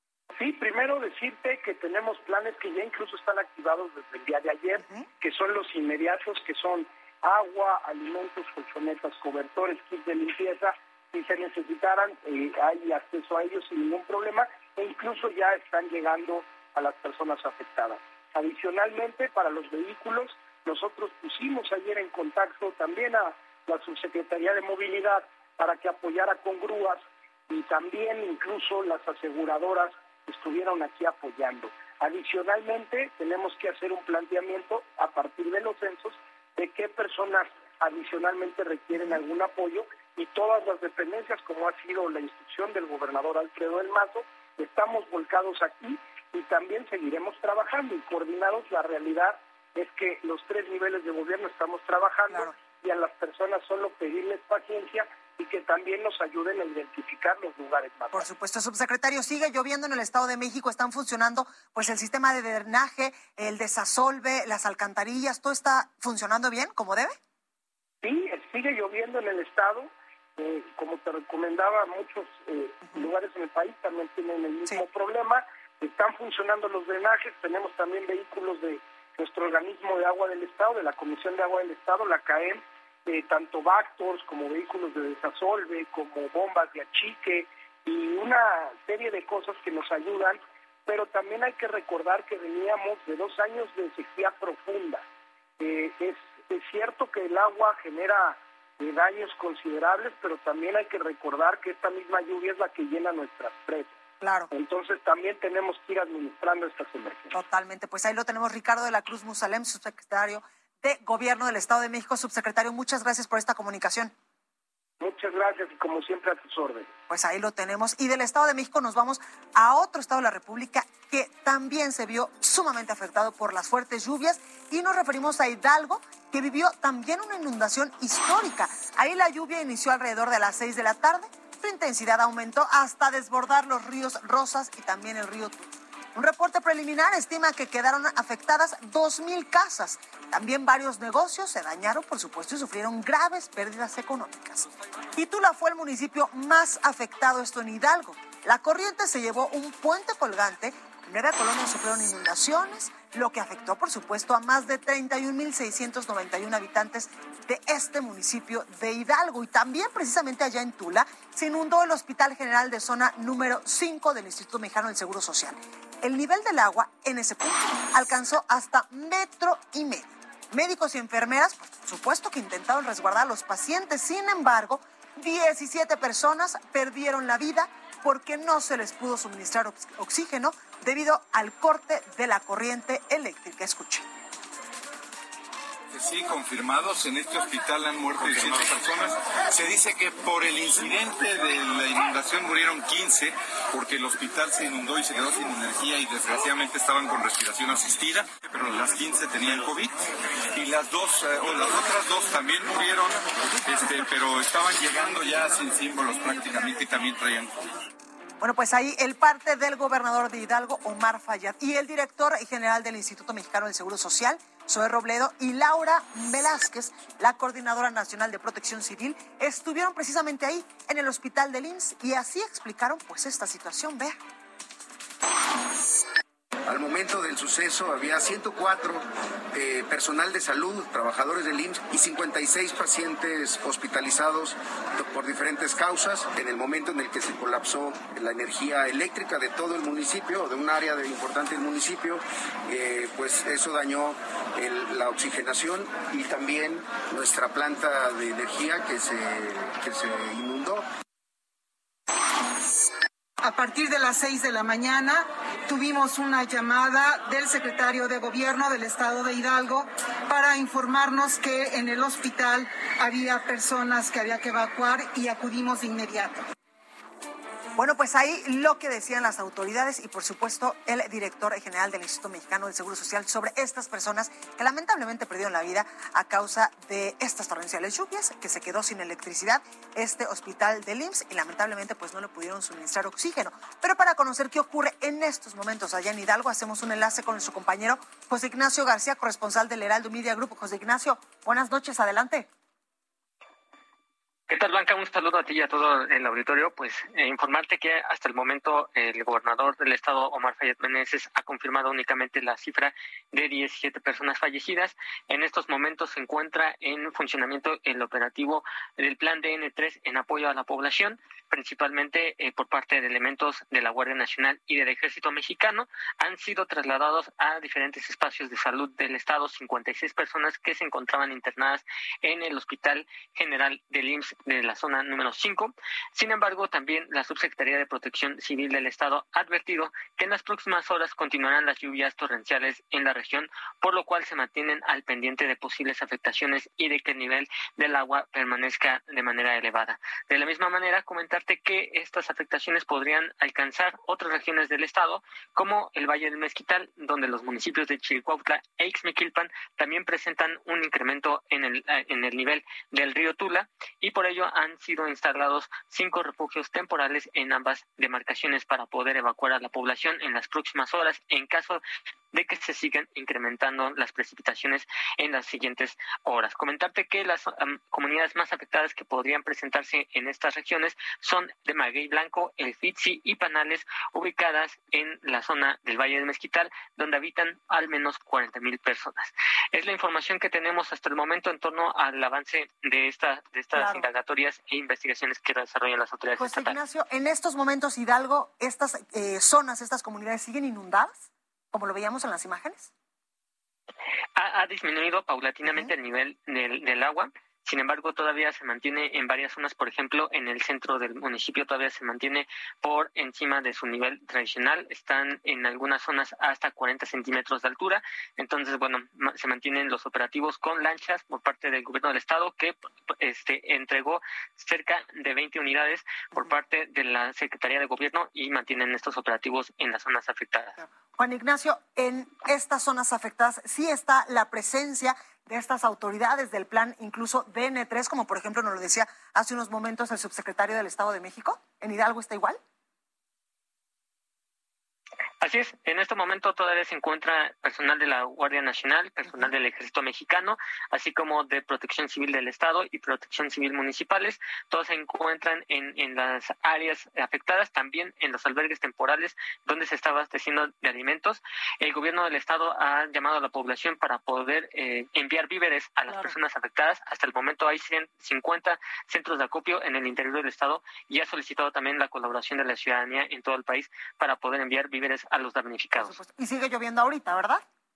Sí, primero decirte que tenemos planes que ya incluso están activados desde el día de ayer, que son los inmediatos, que son agua, alimentos, colchonetas, cobertores, kits de limpieza, si se necesitaran, eh, hay acceso a ellos sin ningún problema e incluso ya están llegando a las personas afectadas. Adicionalmente, para los vehículos, nosotros pusimos ayer en contacto también a la Subsecretaría de Movilidad para que apoyara con grúas y también incluso las aseguradoras estuvieron aquí apoyando. Adicionalmente, tenemos que hacer un planteamiento a partir de los censos de qué personas adicionalmente requieren algún apoyo y todas las dependencias, como ha sido la instrucción del gobernador Alfredo del Mazo, estamos volcados aquí y también seguiremos trabajando y coordinados. La realidad es que los tres niveles de gobierno estamos trabajando y a las personas solo pedirles paciencia y que también nos ayuden a identificar los lugares más. Por supuesto, subsecretario, sigue lloviendo en el Estado de México, están funcionando pues el sistema de drenaje, el desasolve, las alcantarillas, todo está funcionando bien como debe. Sí, sigue lloviendo en el estado, eh, como te recomendaba, muchos eh, lugares en el país también tienen el mismo problema, están funcionando los drenajes, tenemos también vehículos de nuestro organismo de agua del estado, de la Comisión de Agua del Estado, la CAEM, eh, tanto Bactors como vehículos de desasolve, como bombas de achique y una serie de cosas que nos ayudan, pero también hay que recordar que veníamos de dos años de sequía profunda. Eh, es, cierto que el agua genera eh, daños considerables, pero también hay que recordar que esta misma lluvia es la que llena nuestras presas. Claro. Entonces también tenemos que ir administrando estas emergencias. Totalmente. Pues ahí lo tenemos Ricardo de la Cruz Musalem, subsecretario de Gobierno del Estado de México. Subsecretario, muchas gracias por esta comunicación. Muchas gracias y como siempre a tus órdenes. Pues ahí lo tenemos. Y del Estado de México nos vamos a otro estado de la República que también se vio sumamente afectado por las fuertes lluvias y nos referimos a Hidalgo que vivió también una inundación histórica. Ahí la lluvia inició alrededor de las seis de la tarde, su intensidad aumentó hasta desbordar los ríos Rosas y también el río un reporte preliminar estima que quedaron afectadas 2.000 casas. También varios negocios se dañaron, por supuesto, y sufrieron graves pérdidas económicas. Titula fue el municipio más afectado, esto en Hidalgo. La corriente se llevó un puente colgante, nueve colonias sufrieron inundaciones, lo que afectó, por supuesto, a más de 31.691 habitantes de este municipio de Hidalgo. Y también, precisamente allá en Tula, se inundó el Hospital General de Zona número 5 del Instituto Mexicano del Seguro Social. El nivel del agua en ese punto alcanzó hasta metro y medio. Médicos y enfermeras, por supuesto que intentaron resguardar a los pacientes, sin embargo, 17 personas perdieron la vida porque no se les pudo suministrar oxígeno debido al corte de la corriente eléctrica. Escuchen. Sí, confirmados. En este hospital han muerto 18 personas. Se dice que por el incidente de la inundación murieron 15 porque el hospital se inundó y se quedó sin energía y desgraciadamente estaban con respiración asistida, pero las 15 tenían COVID y las dos eh, o las otras dos también murieron, este, pero estaban llegando ya sin símbolos prácticamente y también traían COVID. Bueno, pues ahí el parte del gobernador de Hidalgo, Omar Fayad, y el director general del Instituto Mexicano del Seguro Social, Zoe Robledo, y Laura Velázquez, la coordinadora nacional de protección civil, estuvieron precisamente ahí en el hospital del IMSS y así explicaron pues esta situación. Vea. Al momento del suceso había 104 eh, personal de salud, trabajadores del IMSS y 56 pacientes hospitalizados por diferentes causas. En el momento en el que se colapsó la energía eléctrica de todo el municipio, de un área de importante del municipio, eh, pues eso dañó la oxigenación y también nuestra planta de energía que se inundó. A partir de las seis de la mañana tuvimos una llamada del secretario de Gobierno del Estado de Hidalgo para informarnos que en el hospital había personas que había que evacuar y acudimos de inmediato. Bueno, pues ahí lo que decían las autoridades y por supuesto el director general del Instituto Mexicano del Seguro Social sobre estas personas que lamentablemente perdieron la vida a causa de estas torrenciales lluvias, que se quedó sin electricidad este hospital del IMSS y lamentablemente pues no le pudieron suministrar oxígeno. Pero para conocer qué ocurre en estos momentos allá en Hidalgo, hacemos un enlace con nuestro compañero José Ignacio García, corresponsal del Heraldo Media Group. José Ignacio, buenas noches, adelante. ¿Qué tal, Blanca? Un saludo a ti y a todo el auditorio. Pues eh, informarte que hasta el momento el gobernador del estado, Omar Fayet Meneses, ha confirmado únicamente la cifra de 17 personas fallecidas. En estos momentos se encuentra en funcionamiento el operativo del plan DN3 en apoyo a la población, principalmente eh, por parte de elementos de la Guardia Nacional y del Ejército Mexicano. Han sido trasladados a diferentes espacios de salud del estado 56 personas que se encontraban internadas en el Hospital General del IMSS de la zona número 5. Sin embargo, también la Subsecretaría de Protección Civil del Estado ha advertido que en las próximas horas continuarán las lluvias torrenciales en la región, por lo cual se mantienen al pendiente de posibles afectaciones y de que el nivel del agua permanezca de manera elevada. De la misma manera, comentarte que estas afectaciones podrían alcanzar otras regiones del Estado, como el Valle del Mezquital, donde los municipios de Chilcuautla e Ixmiquilpan también presentan un incremento en el, en el nivel del río Tula y por ello han sido instalados cinco refugios temporales en ambas demarcaciones para poder evacuar a la población en las próximas horas. En caso de que se sigan incrementando las precipitaciones en las siguientes horas. Comentarte que las comunidades más afectadas que podrían presentarse en estas regiones son de Maguey Blanco, El Fitzi y Panales, ubicadas en la zona del Valle del Mezquital, donde habitan al menos 40 mil personas. Es la información que tenemos hasta el momento en torno al avance de, esta, de estas indagatorias e investigaciones que desarrollan las autoridades José Ignacio, en estos momentos, Hidalgo, estas eh, zonas, estas comunidades siguen inundadas, como lo veíamos en las imágenes. Ha, disminuido paulatinamente el nivel del, del agua. Sin embargo, todavía se mantiene en varias zonas, por ejemplo, en el centro del municipio todavía se mantiene por encima de su nivel tradicional. Están en algunas zonas hasta 40 centímetros de altura. Entonces, bueno, se mantienen los operativos con lanchas por parte del gobierno del estado que este, entregó cerca de 20 unidades por parte de la Secretaría de Gobierno y mantienen estos operativos en las zonas afectadas. Juan Ignacio, en estas zonas afectadas sí está la presencia de estas autoridades del plan, incluso DN3, como por ejemplo nos lo decía hace unos momentos el subsecretario del Estado de México? ¿En Hidalgo está igual? Así es, en este momento todavía se encuentra personal de la Guardia Nacional, personal del Ejército Mexicano, así como de Protección Civil del Estado y Protección Civil Municipales. Todos se encuentran en, en las áreas afectadas, también en los albergues temporales donde se está abasteciendo de alimentos. El gobierno del Estado ha llamado a la población para poder eh, enviar víveres a las personas afectadas. Hasta el momento hay 150 centros de acopio en el interior del Estado y ha solicitado también la colaboración de la ciudadanía en todo el país para poder enviar víveres a los damnificados. Y sigue lloviendo ahorita, ¿verdad?